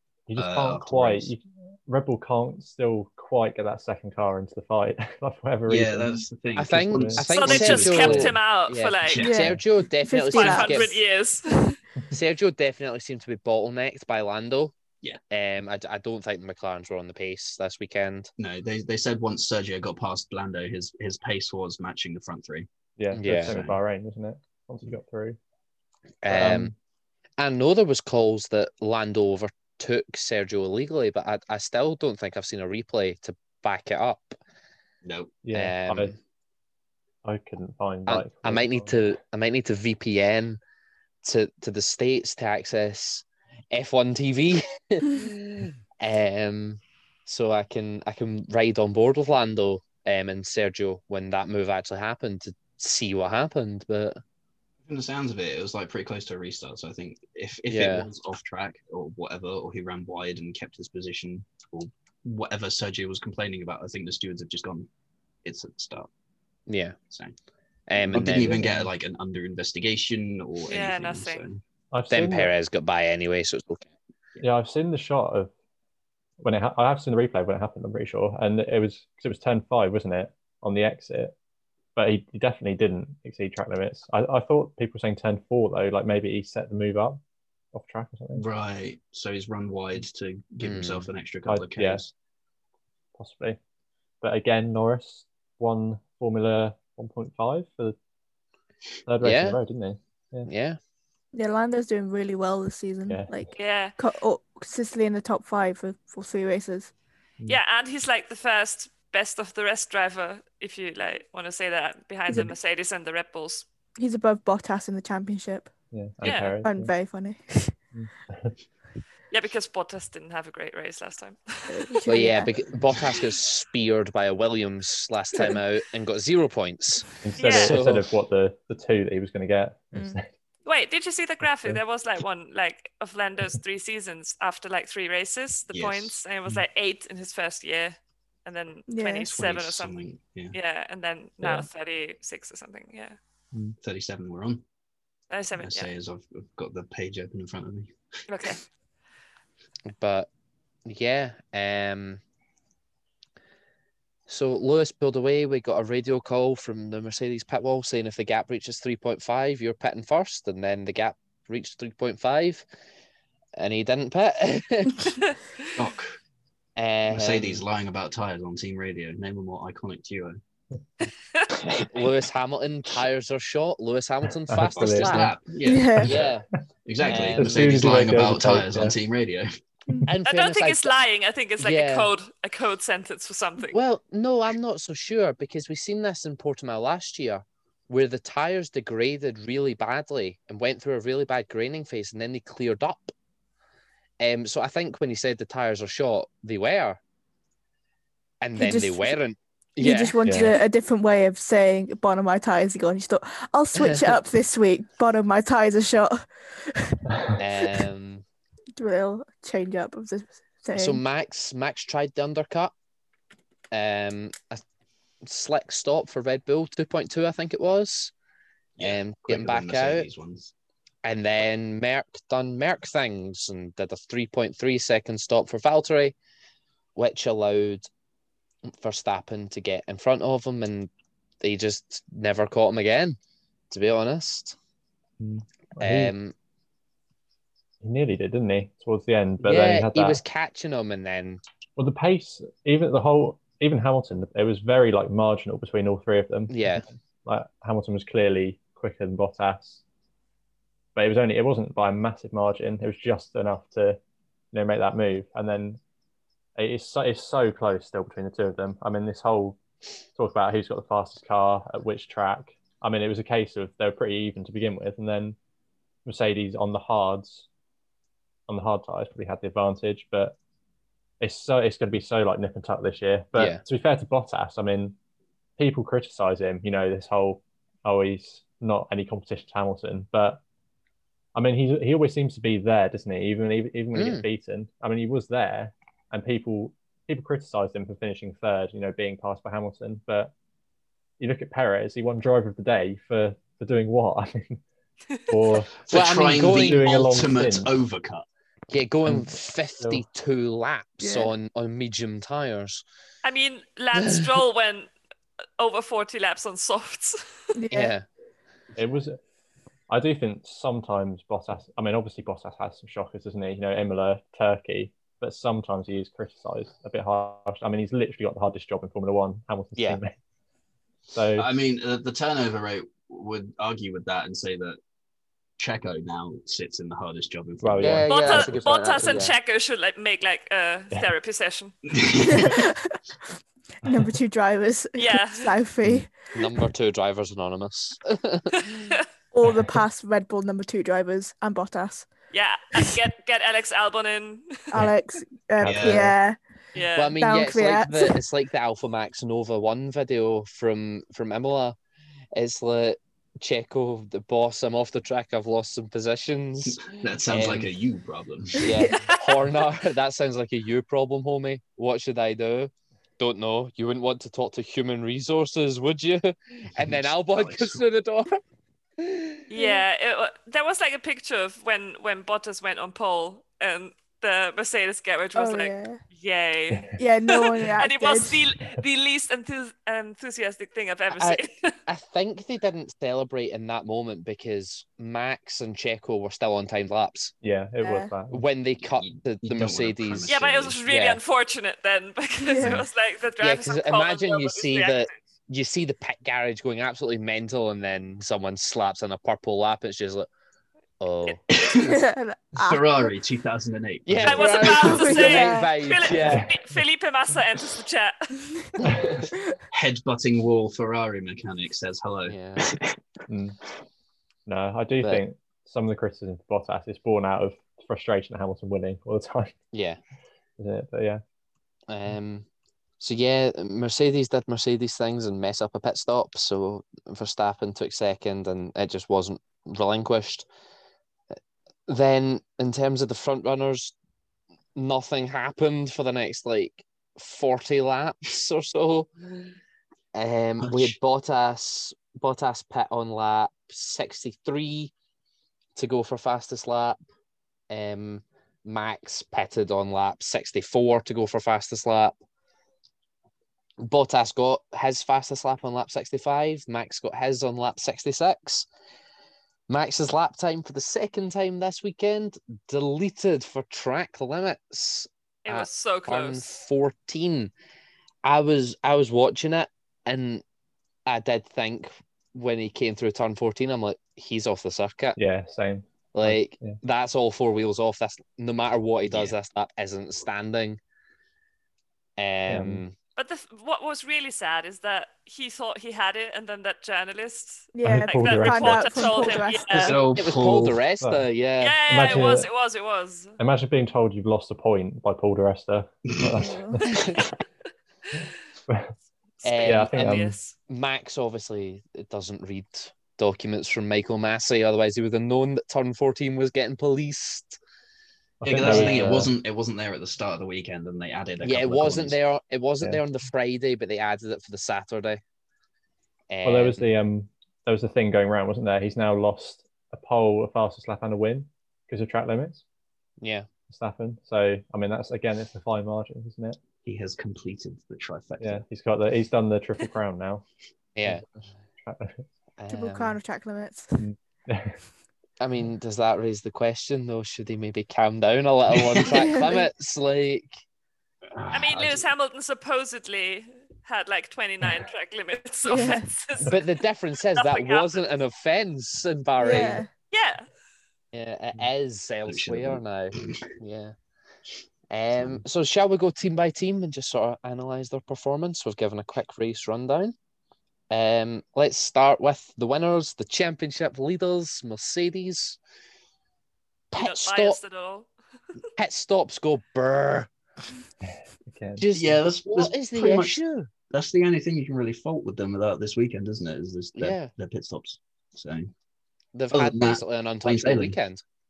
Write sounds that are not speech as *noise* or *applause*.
You just Uh, can't quite. afterwards. You, Red Bull can't still quite get that second car into the fight *laughs* for whatever Yeah, reason. that's the thing. I 'cause think- once- I think So they just Sergio- kept him out yeah. for like Yeah. Sergio definitely seemed to 500 get 500 years. *laughs* Sergio definitely seemed to be bottlenecked by Lando. Yeah. Um, I, I don't think the McLarens were on the pace this weekend. No, they, they said once Sergio got past Lando, his his pace was matching the front three. yeah, Yeah. yeah. Same with Bahrain, isn't it? Once you got through. Um, I know there was calls that Lando overtook Sergio illegally, but I, I still don't think I've seen a replay to back it up. No, yeah, um, I, I couldn't find. I, like, I might need to I might need to VPN to to the states to access F1 TV. um, so I can I can ride on board with Lando um, and Sergio when that move actually happened to see what happened. But from the sounds of it, it was like pretty close to a restart. So I think if, if Yeah. it was off track or whatever, or he ran wide and kept his position or whatever Sergio was complaining about, I think the stewards have just gone, it's at the start. yeah, So um, I and didn't then, even get like an under investigation or Yeah, anything. nothing. I've then seen that- Perez got by anyway, so it's okay. Yeah, I've seen the shot of when it. Ha- I have seen the replay when it happened. I'm pretty sure, and it was because it was turn five, wasn't it, on the exit? But he, he definitely didn't exceed track limits. I, I thought people were saying turn four though, like maybe he set the move up off track or So. something, Right. So he's run wide to give Hmm. himself an extra couple I- of Ks. yeah. possibly. But again, Norris won Formula 1.5 for the third race in Yeah. a row, didn't he? Yeah, Yeah, Lando's doing really well this season. Yeah. Like, Mm. Yeah. co- oh, consistently in the top five for, for three races. Yeah, and he's like the first best of the rest driver, if you like want to say that, behind He's a- the Mercedes and the Red Bulls. He's above Bottas in the championship. Yeah, and Yeah. Perez, Found yeah. very funny. Yeah, because Bottas didn't have a great race last time. but yeah, bec Bottas got speared by a Williams last time out and got zero points. *laughs* Instead, Yeah. of, instead So- of what the, the two that he was going to get. Mm. instead. *laughs* Wait, did you see the graphic? Yeah. There was like one like of Lando's three seasons after like three races, the Yes. points, and it was Mm. like eight in his first year, and then Yeah. 27 or 20 something. Yeah. Yeah, and then now Yeah. 36 or something. Yeah. 37 we're on. I 37. say Yeah. as I've, I've got the page open in front of me. *laughs* Okay. *laughs* But yeah, um, so Lewis pulled away. We got a radio call from the Mercedes pit wall saying if the gap reaches 3.5, you're pitting first. And then the gap reached 3.5 and he didn't pit. *laughs* Oh, Doc, Um, Mercedes lying about tyres on team radio. Name a more iconic duo. Lewis Hamilton, tires are short. Lewis Hamilton, That's fastest brilliant. Fastest lap. lap. Yeah, Yeah. exactly. Um, Mercedes As soon as lying you make about those types, tyres on yeah. team radio. In I don't fairness, think it's lying. I think it's like Yeah. a code, a code sentence for something. Well, no, I'm not so sure because we've seen this in Portimao last year where the tyres degraded really badly and went through a really bad graining phase and then they cleared up. Um, so I think when he said the tyres are short, they were. And He then they just- weren't. You Yeah. just wanted Yeah. A, a different way of saying bottom my tires are gone. You just thought, I'll *laughs* switch it up this week. Bottom my tires are shot. *laughs* Um, Real change up of the saying. *laughs* so Max Max tried the undercut. Um, a slick stop for Red Bull, 2.2, I think it was. Yeah, um, Quicker getting than back out. Mercedes Ones. And then Merck done Merck things and did a 3.3 second stop for Valtteri, which allowed Verstappen to get in front of him. And they just never caught him again, to be honest. *laughs* He- Um, he nearly did, didn't he? Towards the end, but then he yeah, had he, that. was catching him. And then, Well, the pace, even the whole, even Hamilton, it was very like marginal between all three of them. Yeah. like Hamilton was clearly quicker than Bottas. but it was only it wasn't by a massive margin. It was just enough to you know make that move, and then it is so, it's so close still between the two of them. I mean, this whole talk about who's got the fastest car at which track. I mean, it was a case of they were pretty even to begin with, and then Mercedes on the hards, on the hard tires probably had the advantage, but it's so it's going to be so like nip and tuck this year. But Yeah. to be fair to Bottas, I mean, people criticize him. You know, this whole oh he's not any competition to Hamilton, but I mean he he always seems to be there, doesn't he? Even even, even when he gets beaten. I mean, he was there, and people people criticised him for finishing third, you know, being passed by Hamilton. But you look at Perez, he won driver of the day for for doing what? *laughs* I mean, or For Well, I mean, trying going- the Doing a long ultimate spin. overcut. Yeah, going And- 52 laps Yeah. on, on medium tyres. I mean, *laughs* Lance Stroll went over 40 laps on softs. Yeah. it was. I do think sometimes Bottas. I mean, obviously Bottas has some shockers, doesn't he? You know, Imola, Turkey, but sometimes he is criticised a bit harsh. I mean, he's literally got the hardest job in Formula One, Hamilton's Yeah. teammate. So I mean, uh, the turnover rate would argue with that and say that Checo now sits in the hardest job in Well, football. yeah. yeah, Bottas, that's a good point, Bottas actually, and yeah. Checo should like make like a Yeah. therapy *laughs* session. *laughs* *laughs* Number two drivers. *laughs* Yeah. Sophie. Number two drivers anonymous. All *laughs* the past Red Bull number two drivers and Bottas. Yeah, and get get Alex Albon in. *laughs* Alex, uh, Yeah. Pierre. Yeah, Well, I mean, Down yeah, it's like Fiat. the it's like the Alpha Max Nova One video from from Imola. It's like Checo, the boss. I'm off the track. I've lost some positions. *laughs* that sounds Um, like a you problem. *laughs* Yeah, Horner. *laughs* That sounds like a you problem, homie. What should I do? Don't know. You wouldn't want to talk to human resources, would *laughs* you? And then Albon Alex. comes through the door. *laughs* yeah. It, wa- there was like a picture of when when Bottas went on pole, and the Mercedes garage was Oh, like, yeah. "Yay!" Yeah, *laughs* no one and reacted. it was *laughs* the the least enthus- enthusiastic thing I've ever I- seen. *laughs* I think they didn't celebrate in that moment because Max and Checo were still on timed laps yeah, it Yeah. was that. when they cut You- the, the you don't wanna premise Mercedes. yeah, but it was Yeah. really Yeah. unfortunate then *laughs* because it Yeah. was like the Yeah, drivers. because on pole and imagine you nobody's see that reacting. you see the pit garage going absolutely mental, and then someone slaps on a purple lap. It's just like, oh, *laughs* Ah, Ferrari 2008. yeah. I was right. about to say- Yeah, vibes, Philip- yeah. Felipe Massa enters the chat. *laughs* *laughs* Headbutting wall Ferrari mechanic says hello. yeah, Mm. No, I do But- think some of the criticism for Bottas is born out of frustration at Hamilton winning all the time, *laughs* yeah. isn't it? But yeah, Um, so yeah, Mercedes did Mercedes things and mess up a pit stop. So Verstappen took second, and it just wasn't relinquished. Then, in terms of the front runners, nothing happened for the next like forty laps or so. Um, we had Much. Bottas Bottas pit on lap sixty three to go for fastest lap. Um, Max pitted on lap 64 to go for fastest lap. Bottas got his fastest lap on lap 65. Max got his on lap 66. Max's lap time for the second time this weekend deleted for track limits It Ah, was so turn close. 14 i was i was watching it and i did think when he came through turn 14 i'm like he's off the circuit yeah, same. like Yeah. that's all four wheels off. That's no matter what he does, this lap isn't standing. Um, But the, f- what was really sad is that he thought he had it, and then that journalist, yeah, like Paul that de Resta. Found reporter, out from told Paul him, *laughs* de yeah, Resta. yeah, So Uh, it was Paul- Paul de Oh, Resta, yeah. yeah, Imagine it was, it. it was, *laughs* it was. Um, Imagine being told you've lost a point by Paul de Resta. Yeah, I Spain, think, um, obvious. Max obviously doesn't read documents from Michael Massey, otherwise he would have known that turn 14 was getting policed. Yeah, I think 'cause that's the there thing. It uh, wasn't. It wasn't there at the start of the weekend, and they added. A Yeah, it couple of wasn't corners. there. It wasn't Yeah. there on the Friday, but they added it for the Saturday. Well, there was Um, the um, there was the thing going around, wasn't there? He's now lost a pole, a fastest lap, and a win because of track limits. yeah, Verstappen. So I mean, that's again, it's a fine margin, isn't it? He has completed the trifecta. Yeah, he's got the he's done the triple crown now. *laughs* yeah. Track limits. Triple Um, crown of track limits. I mean, does that raise the question though? Should he maybe calm down a little on track limits? Like, I mean, Lewis just- Hamilton supposedly had like 29 *laughs* track limits Yeah. offenses. but the difference is that Nothing wasn't an offence in Bahrain. Yeah. yeah, Mm. Yeah, it is elsewhere Actionable. now. *coughs* Yeah. Um, so shall we go team by team and just sort of analyze their performance? We've given a quick race rundown. Um, let's start with the winners, the championship leaders, Mercedes. Pit Not stop, biased at all. pit stops go brr. Again. Just yeah, that's, what that's is the pretty much- issue? that's the only thing you can really fault with them about this weekend, isn't it? Is this, their, Yeah. their pit stops. So, They've other had than that, basically an untouchable sailing. weekend.